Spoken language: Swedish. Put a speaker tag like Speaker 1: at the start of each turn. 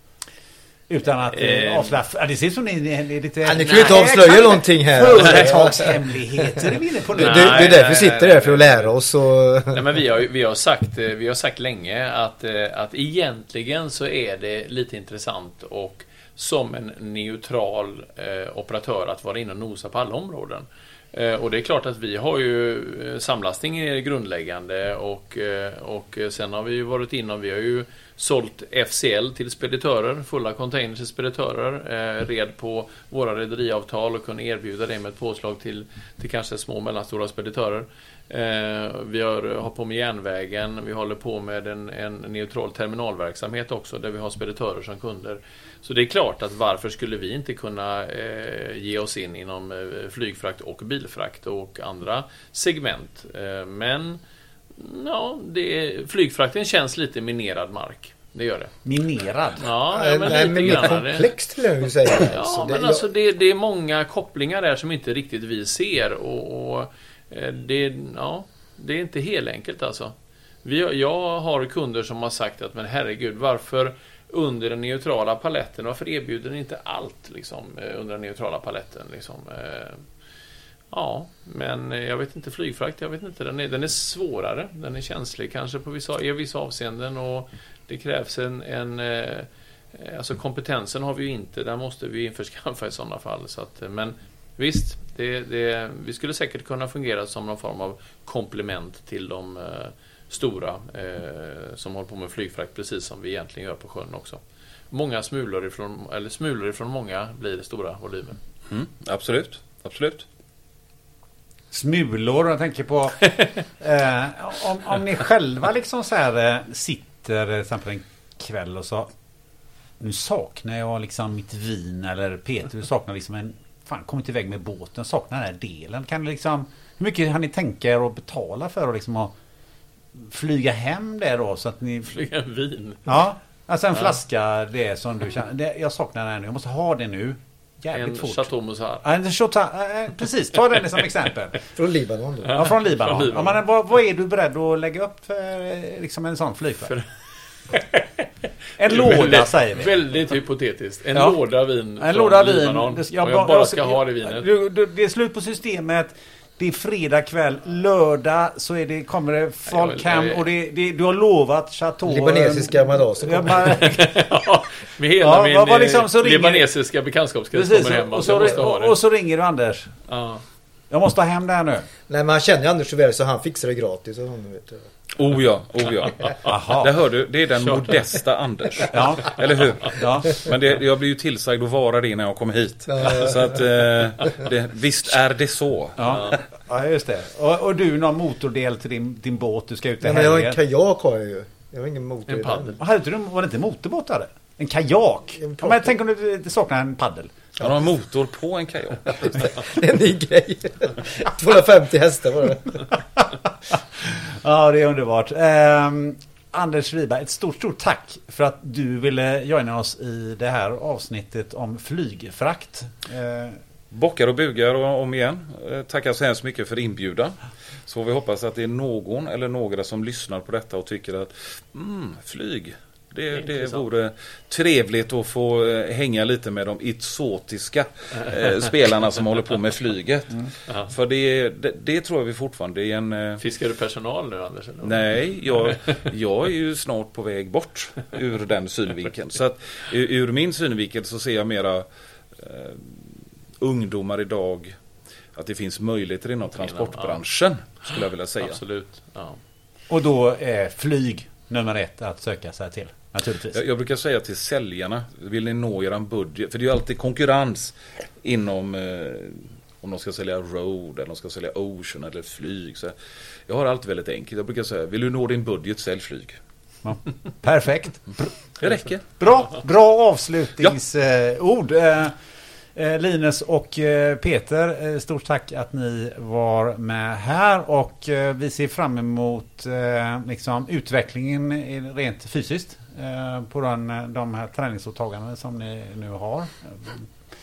Speaker 1: Utan att eh,
Speaker 2: Eh,
Speaker 1: avslöja. Ja, det ser ut som ni, är lite...
Speaker 3: Ja, ni kan ju inte avslöja någonting här.
Speaker 1: Företagshemligheter är vi inne på nu.
Speaker 3: Det, det, är därför vi sitter här för att lära oss och...
Speaker 2: Nej, men vi, har, vi, har sagt, eh, vi har sagt länge att, att egentligen så är det lite intressant och som en neutral eh, operatör att vara inne och nosa på alla områden. Eh, och det är klart att vi har ju eh, samlastning är grundläggande och, eh, och sen har vi ju varit inne och vi har ju sålt FCL till speditörer, fulla containers till speditörer, red på våra rederiavtal och kunde erbjuda det med ett påslag till, till kanske små och mellanstora speditörer. Vi har, har på med järnvägen, vi håller på med en, en neutral terminalverksamhet också där vi har speditörer som kunder. Så det är klart att varför skulle vi inte kunna eh, ge oss in inom eh, flygfrakt och bilfrakt och andra segment. Eh, men ja, det är, flygfrakten känns lite minerad mark. Det gör det.
Speaker 1: Minerad.
Speaker 2: Ja, ja men
Speaker 3: Nej,
Speaker 2: lite
Speaker 3: men
Speaker 2: grann. Det-
Speaker 3: komplext skulle jag ju säga.
Speaker 2: Ja,
Speaker 3: Så det-
Speaker 2: men
Speaker 3: jag-
Speaker 2: alltså det, det är många kopplingar där som inte riktigt vi ser och, och det, ja, det är inte helt enkelt alltså. Vi, jag har kunder som har sagt att men herregud, varför under den neutrala paletten, varför erbjuder ni inte allt liksom, eh, under den neutrala paletten? Liksom, eh, Ja, men eh, jag vet inte, flygfrakt, jag vet inte, den är, den är svårare, den är känslig kanske på vissa, i vissa avseenden och det krävs en, en Alltså kompetensen har vi ju inte, Den måste vi införskaffa i sådana fall. Så att, men visst, det, det, vi skulle säkert kunna fungera som någon form av komplement till de stora eh, som håller på med flygfrakt, precis som vi egentligen gör på sjön också. Många smulor ifrån, eller smulor ifrån många blir det stora volymer.
Speaker 4: Mm, absolut, absolut.
Speaker 1: Smulor, jag tänker på... eh, om, om ni själva liksom så här eh, sitter till exempel en kväll och så... Nu saknar jag liksom mitt vin eller Peter, saknar liksom en... Fan, kommit iväg med båten, saknar den här delen. Kan du liksom... Hur mycket har ni tänka er att betala för att liksom att flyga hem det då så att ni...
Speaker 2: Flyga vin.
Speaker 1: Ja, alltså en flaska det som du känner. Det, jag saknar den här nu, jag måste ha det nu. Jävligt
Speaker 2: En
Speaker 1: fort.
Speaker 2: Chateau Mozart.
Speaker 1: Ja, en Chateau, eh, precis, ta den som exempel.
Speaker 3: Från Libanon då.
Speaker 1: Ja, från Libanon.
Speaker 2: Från Libanon.
Speaker 1: Ja, men vad, vad är du beredd att lägga upp för eh, liksom en sån flygfärd? En låda
Speaker 2: Väldigt-
Speaker 1: säger vi.
Speaker 2: Väldigt hypotetiskt. En
Speaker 1: Ja.
Speaker 2: låda vin
Speaker 1: En
Speaker 2: från
Speaker 1: låda vin.
Speaker 2: Libanon.
Speaker 1: Det-
Speaker 2: och jag bara ska ha det vinet.
Speaker 1: Du, du, det är slut på systemet. Det är fredag kväll. Lördag så är det, kommer det folk
Speaker 2: Ja,
Speaker 1: hem
Speaker 2: jag-
Speaker 1: och det, det, du har lovat Chateau.
Speaker 3: Libanesiska madaser
Speaker 1: Ja,
Speaker 3: kommer.
Speaker 2: Ja, med hela
Speaker 1: Ja,
Speaker 2: min eh,
Speaker 1: liksom så ringer-
Speaker 2: libanesiska bekantskapskrets
Speaker 1: Precis,
Speaker 2: kommer hem.
Speaker 1: och,
Speaker 2: Alltså,
Speaker 1: så, och,
Speaker 2: det.
Speaker 1: och så ringer du Anders.
Speaker 2: Ja.
Speaker 1: Jag måste ha hem det här nu.
Speaker 3: Nej men han känner ju Anders så väl så han fixar det gratis. Och vet du.
Speaker 4: Oh ja, oh ja.
Speaker 1: Aha.
Speaker 4: Där hör du, det är den modesta Anders.
Speaker 1: Ja.
Speaker 4: Eller hur?
Speaker 1: Ja.
Speaker 4: Men det, jag blir ju tillsagd att vara det när jag kom hit. Så att, eh, det, visst är det så.
Speaker 1: Ja. ja, just det. Och, och du, någon motordel till din, din båt du ska ut i
Speaker 3: jag har en
Speaker 1: helgen?
Speaker 3: kajak har jag ju. Jag har ingen motor
Speaker 2: En paddel.
Speaker 3: den.
Speaker 1: Vad Hade inte du, var det inte motorbåt du hade? En kajak?
Speaker 3: En
Speaker 1: Ja, men tänk om du saknar en paddel?
Speaker 4: Han har en motor på en kajak.
Speaker 3: Det är en ny grej. 250 hästar var det.
Speaker 1: Ja, det är underbart. Ehm, Anders Wiberg, ett stort, stort tack för att du ville joina oss i det här avsnittet om flygfrakt. Eh,
Speaker 4: Bockar och bugar och om igen. Eh, Tackar så hemskt mycket för inbjudan. Så vi hoppas att det är någon eller några som lyssnar på detta och tycker att mm, flyg. Det, det vore trevligt att få eh, hänga lite med de exotiska eh, spelarna som håller på med flyget.
Speaker 2: Ja.
Speaker 4: För det, det, det tror jag vi fortfarande är en... Eh,
Speaker 2: Fiskar du personal nu Anders? Eller?
Speaker 4: Nej, jag, jag är ju snart på väg bort ur den synvinkeln. Så att ur, ur min synvinkel så ser jag mera eh, ungdomar idag att det finns möjligheter inom transportbranschen skulle jag vilja säga.
Speaker 2: Absolut. Ja.
Speaker 1: och då är flyg nummer ett att söka sig till. Naturligtvis.
Speaker 4: Jag, jag brukar säga till säljarna, vill ni nå eran budget? För det är ju alltid konkurrens inom eh, om de ska sälja road eller de ska sälja ocean eller flyg. Så jag har allt väldigt enkelt. Jag brukar säga, vill du nå din budget, sälj flyg.
Speaker 1: Ja. Perfekt.
Speaker 4: Det räcker.
Speaker 1: Bra, bra avslutningsord. Eh, eh, Linus och eh, Peter, stort tack att ni var med här och vi ser fram emot liksom, utvecklingen i- rent fysiskt på den, de här träningsåtaganden som ni nu har.